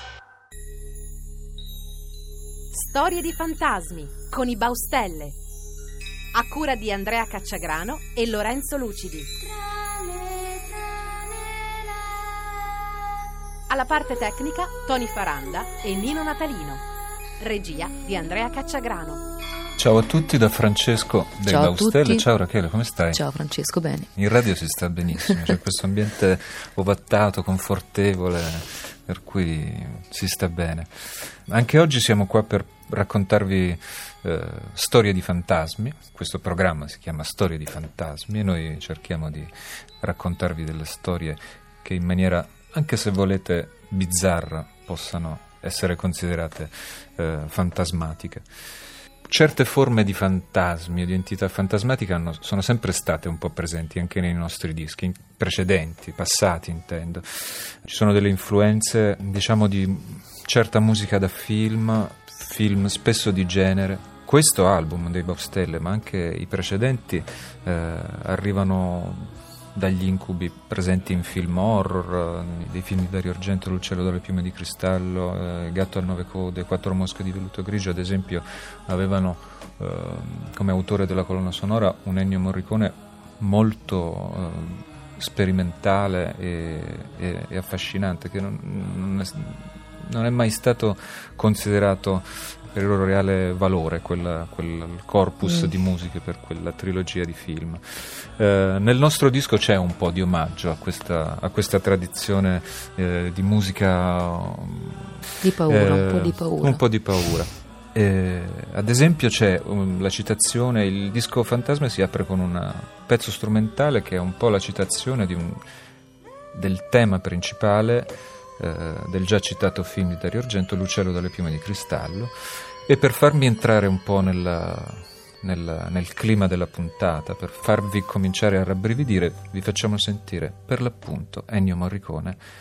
Storie di fantasmi con i Baustelle. A cura di Andrea Cacciagrano e Lorenzo Lucidi. Alla parte tecnica Tony Faranda e Nino Natalino. Regia di Andrea Cacciagrano. Ciao a tutti da Francesco dei Ciao. Ciao Rachele, come stai? Ciao Francesco, bene. In radio si sta benissimo, c'è questo ambiente ovattato, confortevole, per cui si sta bene. Anche oggi siamo qua per raccontarvi eh, storie di fantasmi. Questo programma si chiama Storie di fantasmi e noi cerchiamo di raccontarvi delle storie che in maniera, anche se volete, bizzarra, possano essere considerate eh, fantasmatiche. Certe forme di fantasmi o di entità fantasmatiche hanno- sono sempre state un po' presenti anche nei nostri dischi, precedenti, passati intendo. Ci sono delle influenze, diciamo, di certa musica da film, film spesso di genere. Questo album dei Baustelle, ma anche i precedenti, eh, arrivano dagli incubi presenti in film horror, eh, dei film di Dario Argento, L'uccello dalle piume di cristallo, eh, Gatto a nove code, Quattro mosche di velluto grigio, ad esempio, avevano ehm, come autore della colonna sonora un Ennio Morricone molto ehm, sperimentale e, e- e affascinante, che non, non è, non è mai stato considerato per il loro reale valore quel, quel corpus di musiche per quella trilogia di film. Eh, nel nostro disco c'è un po' di omaggio a questa, a questa tradizione eh, di musica Di paura, eh, un po' di paura. un po' di paura. Eh, ad esempio c'è um, la citazione, il disco Fantasma si apre con un pezzo strumentale che è un po' la citazione di un- del tema principale eh, del già citato film di Dario Argento, L'uccello dalle piume di cristallo, e per farmi entrare un po' nella- nel, nel clima della puntata, per farvi cominciare a rabbrividire, vi facciamo sentire per l'appunto Ennio Morricone,